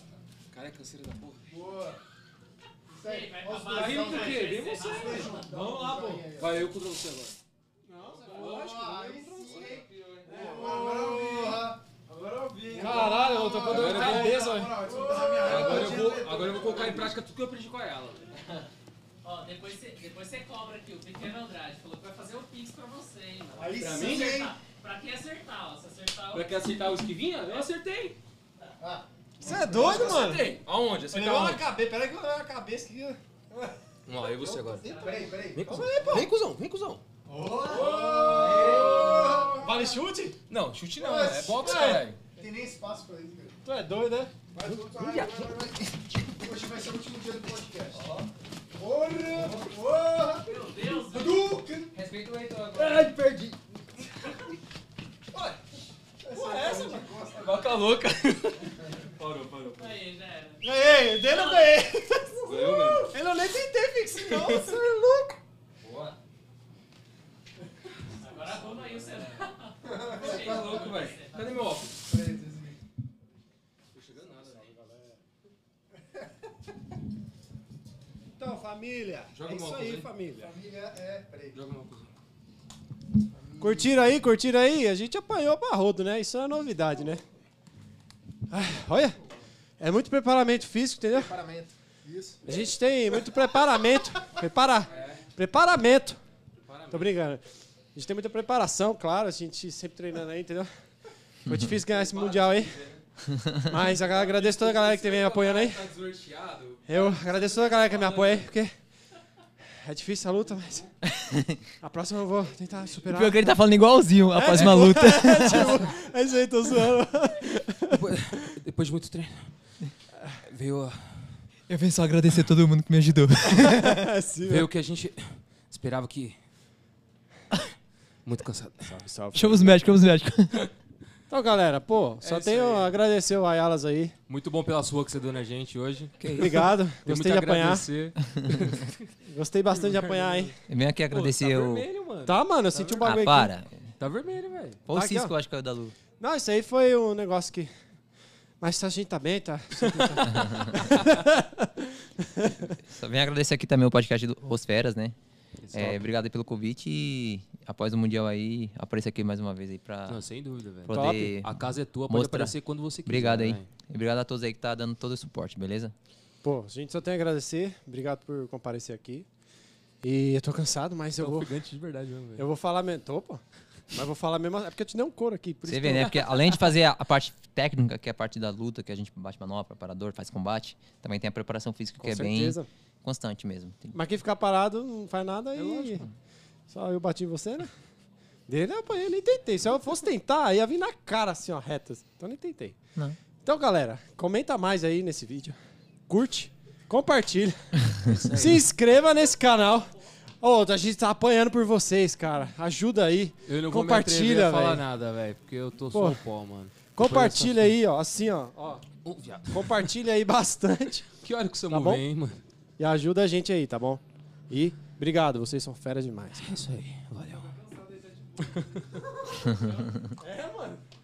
Cara, é canseira da porra. Boa. Isso aí. Vai Olha os acabar. assim. dois, Vem dá por um quê? Vem jeito. você. Os dois juntos, dá um Vamos lá, pô. joinha aí, ó. Vai eu contra você agora. Boa, aí sim, hein? Boa. Agora eu vi. Caralho, eu tô com dor de Agora eu vi. cabeça, velho. Agora eu vou, agora eu vou colocar em prática tudo que eu aprendi com a ela. Ó, depois você, depois você cobra aqui. O pequeno Andrade falou que vai fazer um pix pra você, hein, mano. Aí Pra sim, mim, hein? Acertar. Pra quem acertar, ó. Se acertar, ó. Pra que acertar os que vinha? Eu acertei. Ah, Você é doido, mano? Acertei. Aonde? Você Acertar levou na aonde? é cabeça. Peraí que eu levo na cabeça aqui. ó. Vamos lá, eu e você agora. peraí, peraí. Vem, cuzão. Vem, cuzão. Vem, cuzão. Boa. Vale chute? Não, chute não. É boxe, caralho. Tem nem espaço pra isso, cara. Tu é doido, né? Vai, vai, vai, vai, vai. Hoje vai ser o último dia do podcast. Porra! Porra! Meu Deus, né? velho. Dudu! que- Respeita o Heitor agora. Ai, perdi. Porra, é essa, mano? Gosta. Vaca louca. Parou, parou. Aí, já era. Ganhei, dele eu ganhei. Ganhou mesmo. Eu não nem tentei fixar. Nossa, é louco. Agora arruma aí o cenário. Você tá louco, velho. Cadê meu óculos? Não tô chegando nada, velho. Então, família. Joga é uma isso coisa aí, aí. família. Família é. Peraí. Joga meu óculos. Curtiram aí, curtiram aí? A gente apanhou barrodo, né? Isso é novidade, né? Ah, olha, é muito preparamento físico, entendeu? Paramento. Isso. A gente tem muito preparamento. Prepara... É. Preparamento. Tô brincando. A gente tem muita preparação, claro. A gente sempre treinando aí, entendeu? Foi difícil ganhar esse Mundial aí. Mas aga- agradeço toda a galera que vem me apoiando aí. Tá desnorteado. Eu agradeço toda a galera que me apoia aí, porque É difícil a luta, mas. A próxima eu vou tentar O superar. pior é que ele tá falando igualzinho após uma luta. É isso aí, tô zoando. Depois, depois de muito treino, veio, a- Eu venho só agradecer todo mundo que me ajudou. É sim, veio o que a gente esperava que. Muito cansado. Salve, salve. Chama os médicos, chama os médicos. Então, galera, pô, só isso tenho aí. a agradecer o Ayalas aí. Muito bom pela sua que você deu na gente hoje. Obrigado. Tem muito Gostei a de apanhar. agradecer. Gostei bastante de apanhar, hein? Eu venho aqui agradecer Pô, tá o. vermelho, mano. Tá, mano, eu senti um Ah, bagulho aqui. para. Tá vermelho, velho. Olha o Tá aqui, cisco, ó. eu acho que é o da Lu. Não, isso aí foi um negócio que. Mas a gente tá bem, tá? Só venho agradecer aqui também o podcast do Rosferas, né? É, obrigado aí pelo convite e após o Mundial aí, apareça aqui mais uma vez aí pra Não, sem dúvida, velho. poder. A casa é tua, pode Mostra. aparecer quando você quiser. Obrigado aí. velho. E Obrigado a todos aí que tá dando todo o suporte, beleza? Pô, a gente só tem a agradecer. Obrigado por comparecer aqui. E eu tô cansado, mas eu Tô vou. gigante de verdade mesmo, velho. Eu vou falar mesmo. Tô, pô. Mas vou falar mesmo. É porque eu te dei um couro aqui. Por Você isso vê, que eu- né? Porque além de fazer a, a parte técnica, que é a parte da luta, que a gente bate manopla, parador, faz combate, também tem a preparação física Com que é certeza. bem constante mesmo. Tem- Mas quem ficar parado não faz É nada e. Só eu bati em você, né? Dele eu apanhei, nem tentei. Se eu fosse tentar, ia vir na cara assim, ó, retas. Então nem tentei. Não. Então, galera, comenta mais aí nesse vídeo. Curte, compartilha. Se inscreva nesse canal. Ô, a gente tá apanhando por vocês, cara. Ajuda aí. Eu não vou me atrever compartilha, a falar velho. nada, velho, porque eu tô Pô. só o pó, mano. Compartilha aí, ó. Assim, ó. ó. Ô, viado. Compartilha aí bastante. Que hora que o Samu bom? vem, hein, mano? E ajuda a gente aí, tá bom? E obrigado, vocês são fera demais. É isso aí, valeu. É, mano.